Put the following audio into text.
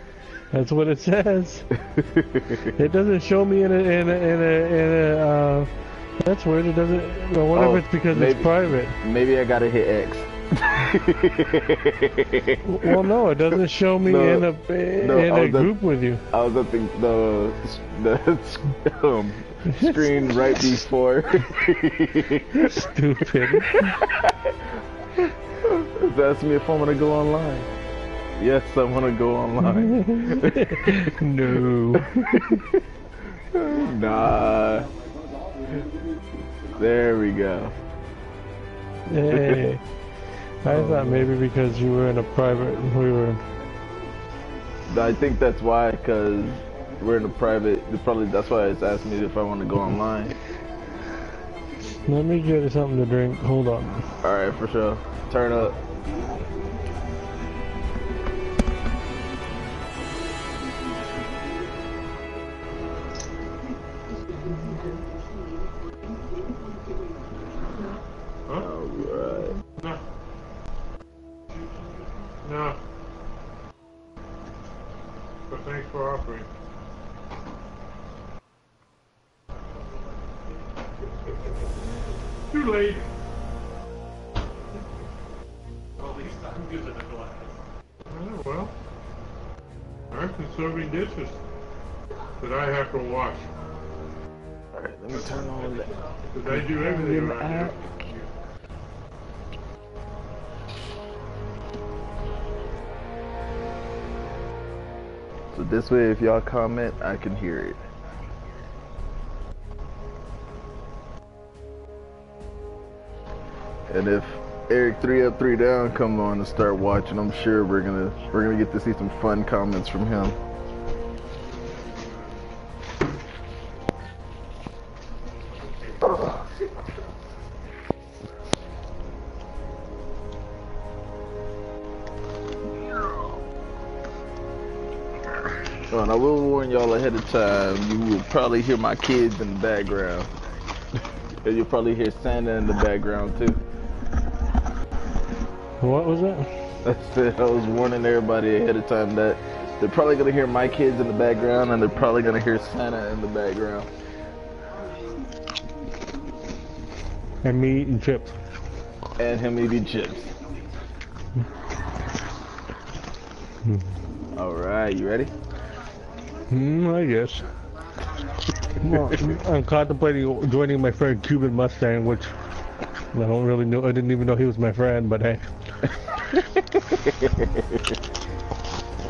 That's what it says. it doesn't show me in a in a in a, in a uh, that's weird. It doesn't. Well, whatever. Oh, it's because maybe, it's private. Maybe I gotta hit X. well, no, it doesn't show me no, in a in no, a group with you. I was up in the the um, screen right before. Stupid. That's me if I want to go online. Yes, I want to go online. no. nah. There we go. Hey. I thought maybe because you were in a private, we were. I think that's why, because we're in a private. Probably that's why it's asking me if I want to go online. Let me get something to drink. Hold on. All right, for sure. Turn up. No. But thanks for offering. Too late. At least I'm using a glass. Oh, well. I'm conserving dishes that I have to wash. Alright, let me turn on that. Because I do everything around here. So this way, if y'all comment, I can hear it. And if Eric three up, three down come on and start watching, I'm sure we're gonna we're gonna get to see some fun comments from him. Ahead of time, you will probably hear my kids in the background. and you'll probably hear Santa in the background too. What was that? I said I was warning everybody ahead of time that they're probably gonna hear my kids in the background and they're probably gonna hear Santa in the background. And me eating chips. And him eating chips. Hmm. Alright, you ready? Hmm, I guess. well, I'm contemplating joining my friend Cuban Mustang, which I don't really know. I didn't even know he was my friend, but hey.